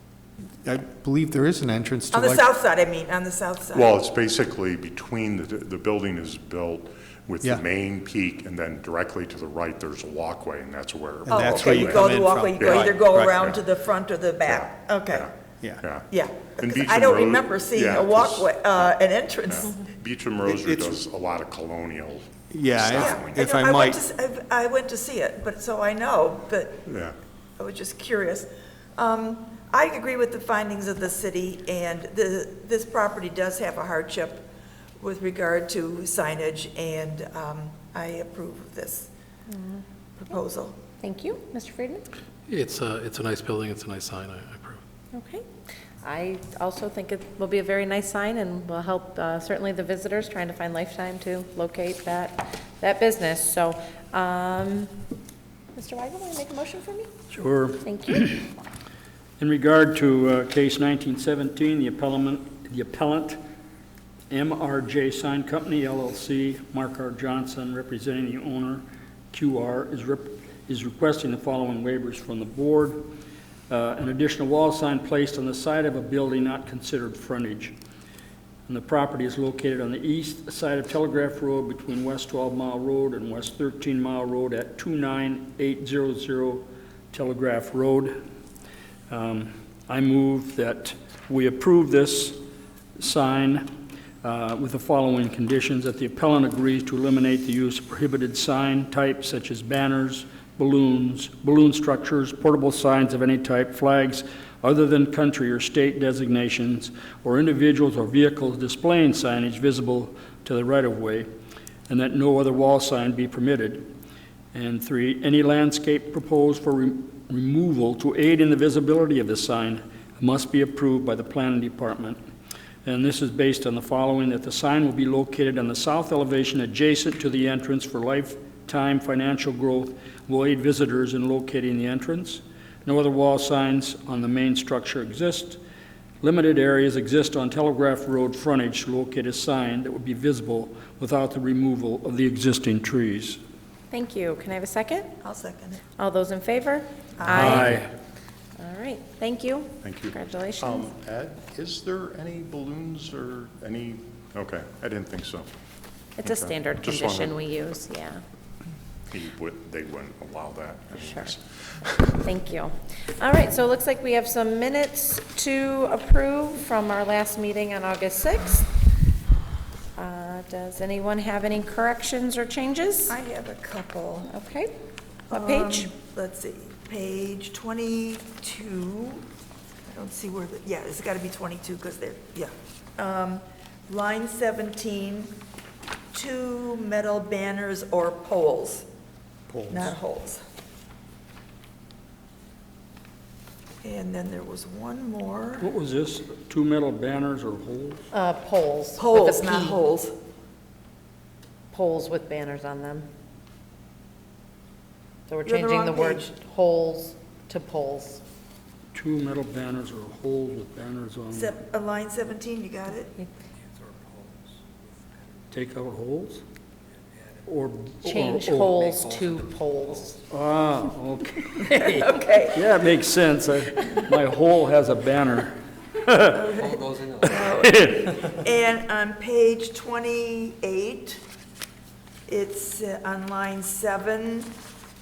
I believe there is an entrance to on the like... south side, I mean, on the south side. Well, it's basically between, the, the building is built with the Yeah. main peak, and then directly to the right, there's a walkway, and that's where. And that's where Oh, okay, you you come go in the from. walkway, you go Yeah. either go Right, around right. to the front or the back, okay, Yeah. Yeah. yeah. And 'Cause I Beecham don't Road- remember seeing yeah, a 'cause- walkway, uh, an entrance. Beecham Rosary it's- does a lot of colonial, Yeah, Yeah, if- if know, I went might, to s- I've- I went to see it, but, so I know, but yeah. I was just curious. Um, I agree with the findings of the city, and the, this property does have a hardship with regard to signage, and um, I approve of this Mm-hmm. proposal. Thank you. Mr. Friedman? It's a, it's a nice building, it's a nice sign, I I approve. Okay. I also think it will be a very nice sign and will help uh, certainly the visitors trying to find Lifetime to locate that, that business. So, um, Mr. Weigel, want to make a motion for me? Sure. Thank you. In regard to uh, case 1917, the appellant, the appellant, MRJ Sign Company LLC, Mark R. Johnson, representing the owner, QR, is rep- is requesting the following waivers from the board. Uh, An additional wall sign placed on the side of a building not considered frontage. And the property is located on the east side of Telegraph Road between West 12 Mile Road and West 13 Mile Road at 29800 Telegraph Road. Um, I move that we approve this sign uh, with the following conditions, that the appellant agrees to eliminate the use of prohibited sign types such as banners, balloons, balloon structures, portable signs of any type, flags other than country or state designations, or individuals or vehicles displaying signage visible to the right-of-way, and that no other wall sign be permitted. And three, any landscape proposed for re- removal to aid in the visibility of the sign must be approved by the planning department. And this is based on the following, that the sign will be located on the south elevation adjacent to the entrance for lifetime financial growth, will aid visitors in locating the entrance. No other wall signs on the main structure exist. Limited areas exist on Telegraph Road frontage to locate a sign that would be visible without the removal of the existing trees. Thank you. Can I have a second? I'll second it. All those in favor? All right. Thank you. Thank you. Congratulations. Um, Ed, is there any balloons or any, okay, I didn't think so. It's a okay. standard Just wanted- condition we use, yeah. He would, they wouldn't allow that. Sure. Thank you. All right, so it looks like we have some minutes to approve from our last meeting on August 6th. Uh, Does anyone have any corrections or changes? I have a couple. Okay, what page? Um, Let's see, page 22. I don't see where, the yeah, it's got to be 22 because they're, yeah. Um, Line 17, two metal banners or poles. Poles. Not holes. And then there was one more. What was this? Two metal banners or holes? Uh, Poles. with a Poles, not P. Mm. holes. Poles with banners on them. So we're You're on the changing the wrong word page. holes to poles. Two metal banners or holes with banners on them? Sep- uh, Line 17, you got it? Take out holes? Or? or- Change or- holes to poles. Ah, okay. Okay. Yeah, it makes sense. I- My hole has a banner. And on page 28, it's uh, on line seven,